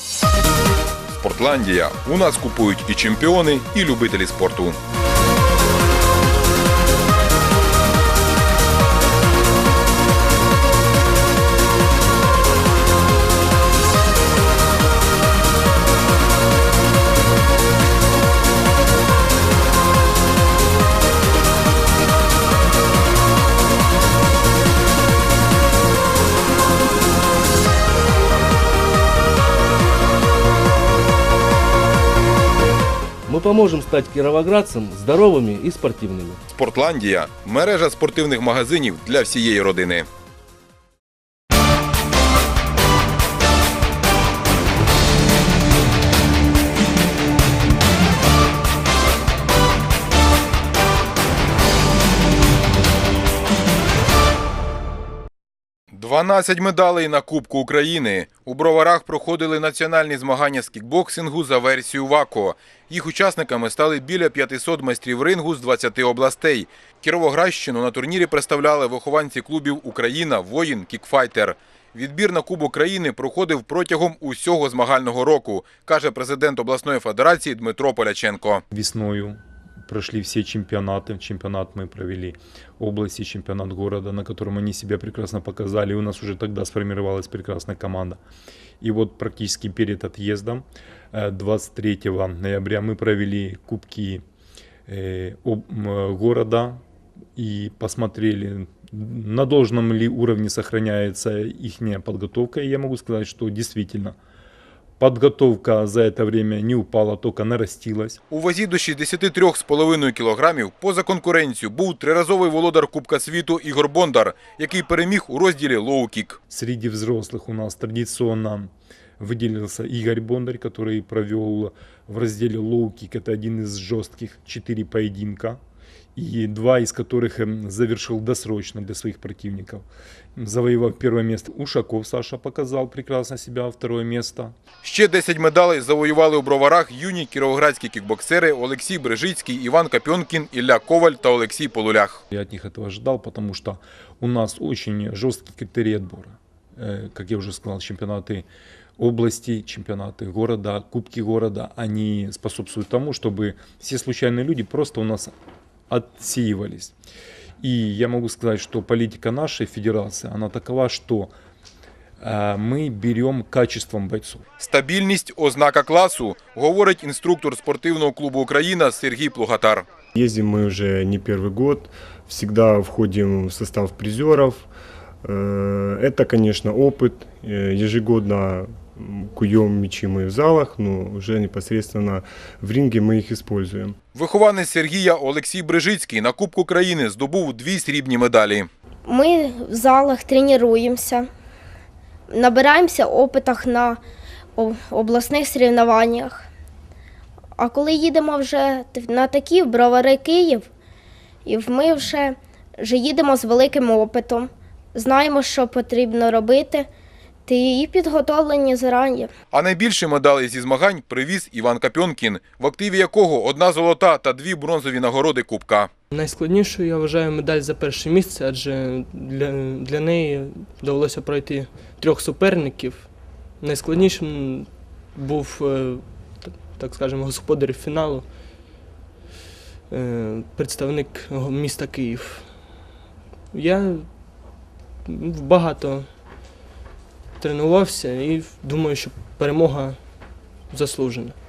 Спортландія. У нас купують і чемпіони, і любителі спорту. Поможем стать кіровоградцем здоровими і спортивними. Спортландія мережа спортивних магазинів для всієї родини. «12 медалей на Кубку України. У Броварах проходили національні змагання з кікбоксингу за версією ВАКО. Їх учасниками стали біля 500 майстрів рингу з 20 областей. Кіровоградщину на турнірі представляли вихованці клубів Україна, Воїн, Кікфайтер. Відбір на Кубок країни проходив протягом усього змагального року, каже президент обласної федерації Дмитро Поляченко. Весною прошли все чемпионаты. Чемпионат мы провели области, чемпионат города, на котором они себя прекрасно показали. У нас уже тогда сформировалась прекрасная команда. И вот практически перед отъездом э, 23 ноября мы провели кубки э, города и посмотрели, на должном ли уровне сохраняется их подготовка. И я могу сказать, что действительно – Подготовка за это время не упала, только нарастилась. У вазі до 63,5 кг поза конкуренцію був триразовий володар Кубка світу Ігор Бондар, який переміг у розділі лоу-кік. Серед взрослих у нас традиційно выделился Игорь Бондарь, который провел в розділі лоу-кик. Это один из жестких четыре поединка и два из которых завершил досрочно для своих противников, завоевав первое место. Ушаков Саша показал прекрасно себя, второе место. Ще 10 медалей завоювали у броварах юні кіровоградські кікбоксери Олексій Брежицький, Іван Капьонкін, Ілля Коваль та Олексій Полулях. Я від них этого ожидал, потому что у нас очень жесткие критерии отбора. Э, как я уже сказал, чемпионаты области, чемпионаты города, кубки города, они способствуют тому, чтобы все случайные люди просто у нас отсеивались. И я могу сказать, что политика нашей федерации, она такова, что э, мы берем качеством бойцов. Стабильность ознака классу, говорит инструктор спортивного клуба Украина Сергей Плугатар. Ездим мы уже не первый год, всегда входим в состав призеров. Э, это, конечно, опыт. Э, ежегодно куем мячи мы в залах, но уже непосредственно в ринге мы их используем. Вихованець Сергія Олексій Брижицький на Кубку країни здобув дві срібні медалі. Ми в залах тренуємося, набираємося опитах на обласних соревнованнях. А коли їдемо вже на такі в бровари Київ, і ми вже, вже їдемо з великим опитом, знаємо, що потрібно робити, та і підготовлені зарані. А найбільше медалей зі змагань привіз Іван Капьонкін, в активі якого одна золота та дві бронзові нагороди Кубка. Найскладнішою я вважаю медаль за перше місце, адже для, для неї довелося пройти трьох суперників. Найскладнішим був, е, так скажемо, господар фіналу, е, представник міста Київ. Я багато тренувався і думаю, що перемога заслужена.